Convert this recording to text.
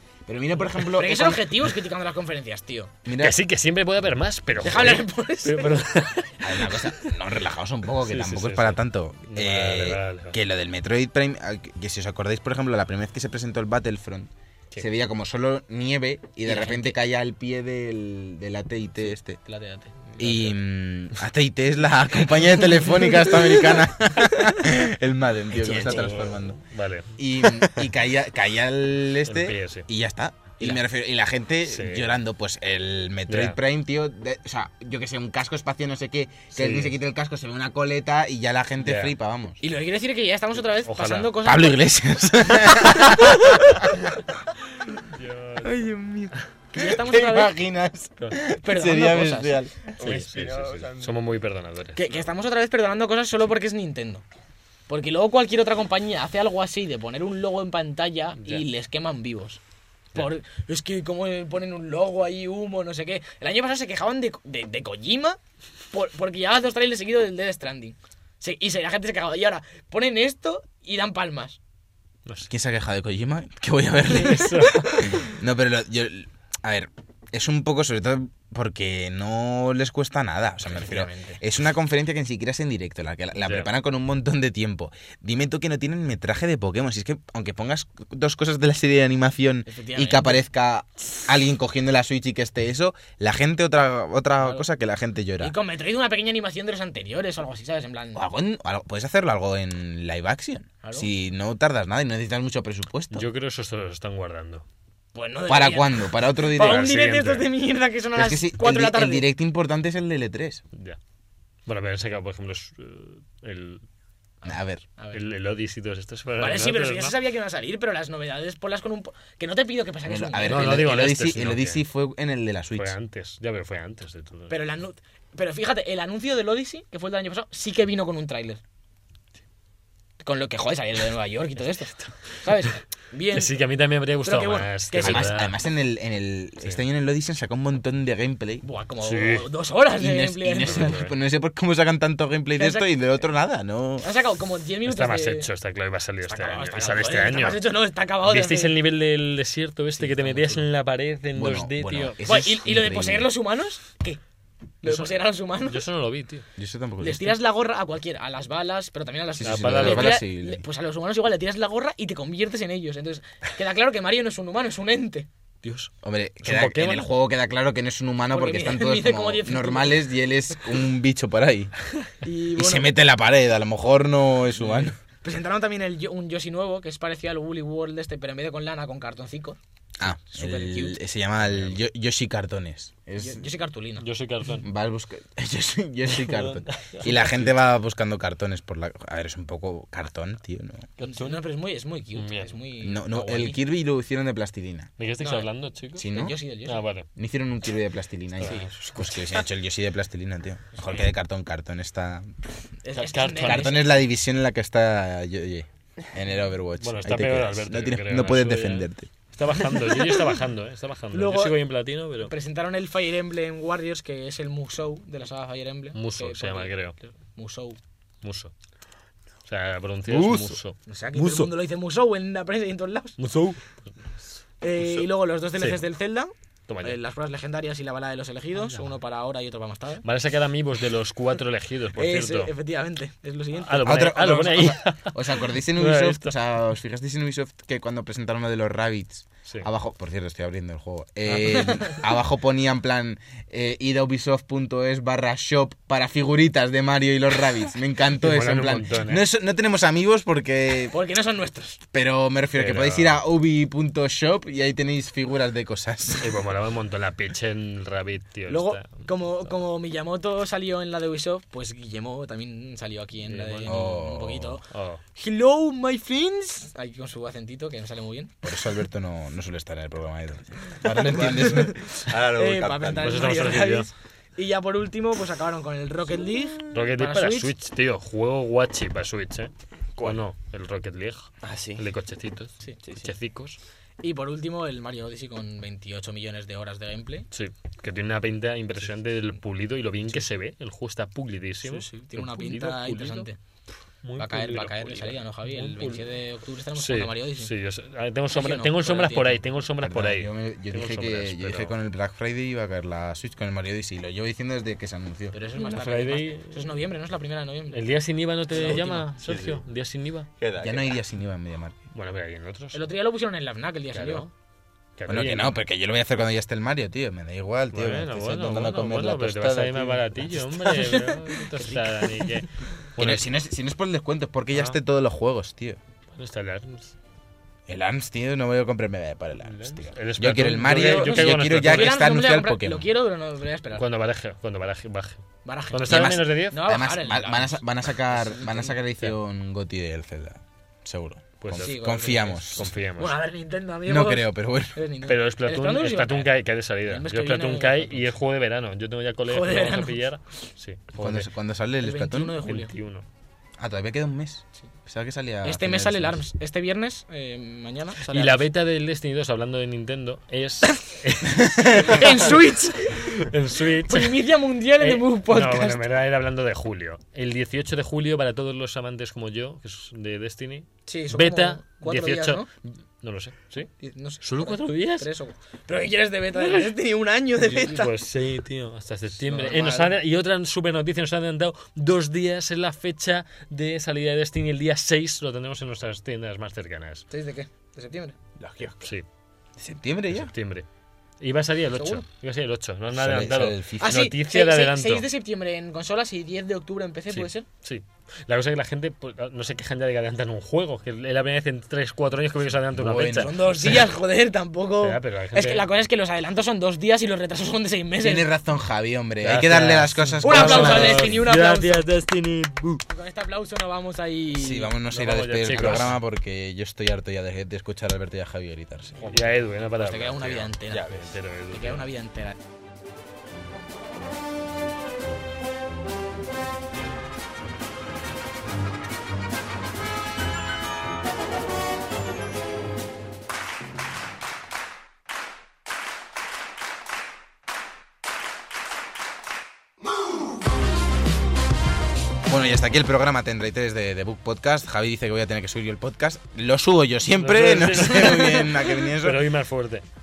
Pero mira, por ejemplo, Pero que esa- son objetivos criticando las conferencias, tío. mira, Que sí, que siempre puede haber más, pero. Deja joder. hablar pues. por eso. Pero- pero- A ver, una cosa, no, relajaos un poco, que Sí, sí, tampoco sí, es para sí. tanto. Vale, Eh, vale, vale. Que lo del Metroid Prime, ah, que- que si os acordáis, por ejemplo, la primera vez que se presentó el Battlefront, Sí. se veía como solo nieve y de la repente caía al pie del, del AT&T este. Late, late. Y mm, AT&T es la compañía de telefónica esta americana. el Madden, tío, que me está transformando. Vale. Y, y caía, caía el este El pie, sí. y ya está. Y, Y la- me refiero- y la gente Sí. llorando, pues el Metroid Ya. Prime, tío, de- o sea, yo que sé, un casco espacial, no sé qué, que Sí. alguien se quite el casco, se ve una coleta y ya la gente Ya. flipa, vamos. Y lo que quiero decir es que ya estamos otra vez Ojalá. pasando cosas. Pablo Iglesias. que ya estamos ¿Te otra vez imaginas? perdonando Sería cosas. bestial. Sí, sí, sí, sí. Somos muy perdonadores. Que, que estamos otra vez perdonando cosas solo porque es Nintendo. Porque luego cualquier otra compañía hace algo así de poner un logo en pantalla Ya. y les queman vivos. Por, es que como ponen un logo ahí, humo, no sé qué. El año pasado se quejaban de, de, de Kojima por- porque llevaba dos trailers seguidos del Dead Stranding. Se- y se- la gente se cagaba. Y ahora ponen esto y dan palmas. No sé. ¿Quién se ha quejado de Kojima? Que voy a verle. no, pero lo- yo. A ver, es un poco, sobre todo porque no les cuesta nada. O sea, me refiero. Efectivamente. Es una conferencia que ni siquiera es en directo, la, que la, la Ya. preparan con un montón de tiempo. Dime tú que no tienen metraje de Pokémon. Si es que, aunque pongas dos cosas de la serie de animación y Efectivamente. que aparezca alguien cogiendo la Switch y que esté eso, la gente, otra, otra Claro. cosa que la gente llora. Y con Metroid una pequeña animación de los anteriores o algo así, ¿sabes? En plan. O algo en- o algo- puedes hacerlo algo en live action. Claro. Si no tardas nada y no necesitas mucho presupuesto. Yo creo que eso se lo están guardando. Pues no ¿Para deberían. cuándo? ¿Para otro directo? Para un Al directo de siguiente. estos de mierda que son a Pero las es que sí, el, 4 de la di- el tarde. directo importante es el E del E3. Ya. Bueno, pero han sacado, por ejemplo, es, eh, el, A ver. A ver. el, el Odyssey y todo esto. es para- Vale, sí, ¿no? pero si Pero ya se no. sabía que iban a salir, pero las novedades ponlas con un... po- Que no te pido que A pasen ver, un no, el, no digo el en este, Odyssey, el sino Odyssey que- fue en el de la Switch. Fue antes. Ya, pero fue antes de todo. Pero, el anu- pero fíjate, el anuncio del Odyssey, que fue el del año pasado, sí que vino con un tráiler. con lo que, joder, salía lo de Nueva York y todo esto. ¿Sabes? Bien. Sí, que a mí también me habría gustado que bueno, más. que de sí. Además, verdad. además en el, en el, este año en el Odyssey sacó un montón de gameplay. Buah, como Sí. dos horas Y de no, es- gameplay. y no sé, pues no sé por cómo sacan tanto gameplay de esto y de otro nada, ¿no? Han sacado como 10 minutos Está más de... hecho, está claro, va a salir Está este acabado, año. está Sale acabado, este joder, Está año. más hecho, no, está acabado. de ¿Visteis hacer. el nivel del desierto este que te metías en la pared en Bueno, 2D, bueno, tío? es- Buah, Eso ¿y, y lo de increíble. poseer los humanos? ¿Qué? Lo de Eso- poseer a los humanos. Yo eso no lo vi, tío. Yo eso tampoco lo he Les visto. tiras la gorra a cualquiera, a las balas, pero también a las, Pues este. Sí, sí, sí, las le balas tira- y- le- Pues a los humanos igual le tiras la gorra y te conviertes en ellos. Entonces, queda claro que Mario no es un humano, es un ente. Dios. Hombre, ¿Es queda- un Pokémon? en el juego queda claro que no es un humano porque, Porque mide- están todos mide como como 10 normales y él es un bicho por ahí. Y, Y, bueno, Mm. se mete en la pared, a lo mejor no es humano. presentaron también el Yo- un Yoshi nuevo que es parecido al Woolly World este, pero en vez de con lana, con cartoncito. Ah, Super el- cute. se llama el Yo- Yoshi Cartones. Es, Yo- Yoshi cartulina. Yo soy cartón. va al busca- Yoshi, Yoshi Cartón. Y la gente va buscando cartones por la... A ver, es un poco cartón, tío. No, No, pero es muy, es muy cute. Bien. Es muy no, no, kawaii. el Kirby lo hicieron de plastilina. ¿De qué estáis No, eh. hablando, chicos? Sí, El ¿no? Yoshi del Yoshi. Ah, vale. No hicieron un Kirby de plastilina. ahí. Pues que se ha hecho el Yoshi de plastilina, tío. Mejor que de cartón. Cartón está... Es- Car- es- cartón. es- Cartón es la división en la que está Yoye. En el Overwatch. Bueno, Ahí está te peor, quedas. Alberto. No, yo tienes- creo, no la puedes suya. defenderte. Está bajando, yo, yo está bajando, ¿eh? Está bajando. Luego- yo sigo ahí en platino, pero. Presentaron el Fire Emblem Warriors, que es el Musou de la saga Fire Emblem. Musou que- se llama, creo. Musou. Muso. O sea, la pronunciación es Muso. muso. No sé, aquí todo el mundo lo dice Musou en la prensa y en todos lados. Muso. Eh, y luego los dos DLCs Sí. del Zelda. Toma ya. eh, las pruebas legendarias y la balada de los elegidos. uno para ahora y otro para más tarde. Van a sacar amigos de los cuatro elegidos, por Es, eh, cierto. efectivamente, es lo siguiente. Ah, lo pone, Otra- ah, lo pone ahí. ¿Os acordáis en No lo he Ubisoft? visto. O sea, ¿os fijasteis en Ubisoft que cuando presentaron lo de los Rabbits? Sí. Ah. Abajo, por cierto, estoy abriendo el juego. eh, abajo ponía en plan eh, ir a ubisoft.es barra shop para figuritas de Mario y los Rabbits. Me encantó Me eso. En molan plan, un montón, ¿eh? no, es- no tenemos amigos porque. Porque no son nuestros. Pero me refiero a que Pero- podéis ir a ubi.shop y ahí tenéis figuras de cosas. Y pues molaba un montón la pitch en Rabbit, tío. Luego, está- como, como Miyamoto salió en la de Ubisoft, pues Guillermo también salió aquí en la de Oh. un poquito. Oh. Hello, my friends. Ahí con su acentito que me sale muy bien. Por eso Alberto no, no suele estar en el programa. de Ahora lo entiendes. Ahora lo voy Eh, para captando. presentar Pues el estamos Mario tranquilos ya. Rabbids. Y ya por último, pues acabaron con el Rocket League. Rocket League para Switch. tío. Juego guachi para Switch, ¿eh? ¿Cuál? no, el Rocket League. Ah, sí. El de cochecitos. Sí, sí, sí. Cochecicos. Y por último, el Mario Odyssey con 28 millones de horas de gameplay. Sí, que tiene una pinta impresionante del pulido y lo bien que se ve. El juego está pulidísimo. Tiene una Pulido, pinta pulido, interesante. muy Va a caer, va a pulido, caer la pulido. salida, ¿no, Javi? Muy El pulido. 27 de octubre estaremos Sí, jugando Mario Odyssey. sí, yo sé- ah, tengo, sombra- no, tengo por sombras el por ahí, tiempo. tengo sombras por ahí. Yo, me- yo Tengo dije sombras, que yo dije pero- con el Black Friday iba a caer la Switch con el Mario Odyssey. Lo llevo diciendo desde que se anunció. Pero eso es más Black tarde. Friday- más- Eso es noviembre, ¿no? Es la primera de noviembre. ¿El día sin IVA no te La llama, última. Sergio? sí. ¿El día sin IVA? Queda, Ya no hay día sin IVA en MediaMarkt. Bueno, pero hay en otros. El otro día lo pusieron en la FNAC el día Claro. salió. Que Bueno, había que en- no, porque yo lo voy a hacer cuando ya esté el Mario, tío. Me da igual, tío. me Bueno, estoy bueno, intentando bueno, comer la bueno, pero te vas a tostada, ir más tío. baratillo, hombre. bro, qué tostada, ni qué. Pero Bueno, si, no es, si no es por el descuento, es porque ya Ah. esté todos los juegos, tío. ¿dónde está el Arms? El ARMS, tío, no voy a comprarme para el ARMS, tío. El Yo Splatoon, quiero el yo Mario, creo- yo, yo creo que quiero nuestro ya que Yo está no me lo voy a anunciado el comprar, Lo Pokémon. quiero, pero no lo voy a esperar. Cuando baraje, cuando baraje, baje. Baraja. Cuando Y está en además- menos de 10, No va a Además, bajar el va- van a, sa- Arms. van a sacar, van a sacar edición GOTI del Zelda. Seguro. Pues Conf- sí, con- confiamos. confiemos. Bueno, a ver, Nintendo, amigos. No creo, pero bueno. Es Nintendo. Pero El Splatoon Splatoon, sí va a Splatoon caer. cae, cae de salida. El mes Yo que viene Splatoon el cae Splatoon. y es juego de verano. Yo tengo ya colegas Juego de que vamos a verano. pillar. Sí, juego Cuando, de cuando sale el, El Splatown. 21 de julio. 21. Ah, todavía queda un mes. Pensaba que salía. a Este finales mes sale el de ARMS. Este viernes, eh, mañana, sale Y la Arms. beta del Destiny 2, hablando de Nintendo, es ¡En Switch! en Switch. Primicia mundial Pues en Eh, el Move No, bueno, Podcast. en verdad era hablando de julio. El 18 de julio, para todos los amantes como yo, que es de Destiny, Sí, son beta como cuatro 18. días, ¿no? lo sé, ¿sí? Y- no sé, ¿Solo tres- cuatro días? tres o- ¿Pero qué quieres de beta? Tiene un año de beta. Pues sí, tío, hasta septiembre. Normal. Eh, nos han- y otra super noticia, nos han adelantado dos días en la fecha de salida de Destiny. El día 6 lo tendremos en nuestras tiendas más cercanas. ¿Seis de qué? ¿De septiembre? Sí, ¿Septiembre en ya? septiembre. Iba a salir el 8. ¿Seguro? Iba a salir el 8. Nos han Sale- adelantado. sale el FIFA. Ah, sí. Noticia seis- de seis- adelanto. 6 de septiembre en consolas y 10 de octubre en PC, Sí, ¿puede ser? Sí. La cosa es que la gente pues, no se quejan ya de que adelantan un juego. Que es la primera vez en 3-4 años que veo que se adelanta una Bueno. fecha. Son dos días, joder, tampoco. Ya, pero la Es gente- que la cosa es que los adelantos son dos días y los retrasos son de seis meses. Tienes razón, Javi, hombre. Hay Gracias. que darle las cosas Un como aplauso son. a Destiny, un aplauso. Gracias, Destiny. Uh. Bu. Con este aplauso nos vamos ahí. Sí, vámonos a ir a Nos vamos ya, despedir el chicos. programa porque yo estoy harto ya de, de escuchar a Alberto y a Javi gritarse. Y a Edu, eh, no para. Pues te queda una vida entera. Ya, entero, Edu. Te queda una vida entera. Bueno, y hasta aquí el programa 33 de, de Book Podcast. Javi dice que voy a tener que subir yo el podcast. Lo subo yo siempre, Lo no subo, sí. sé muy bien a qué venía eso. Pero hoy más fuerte.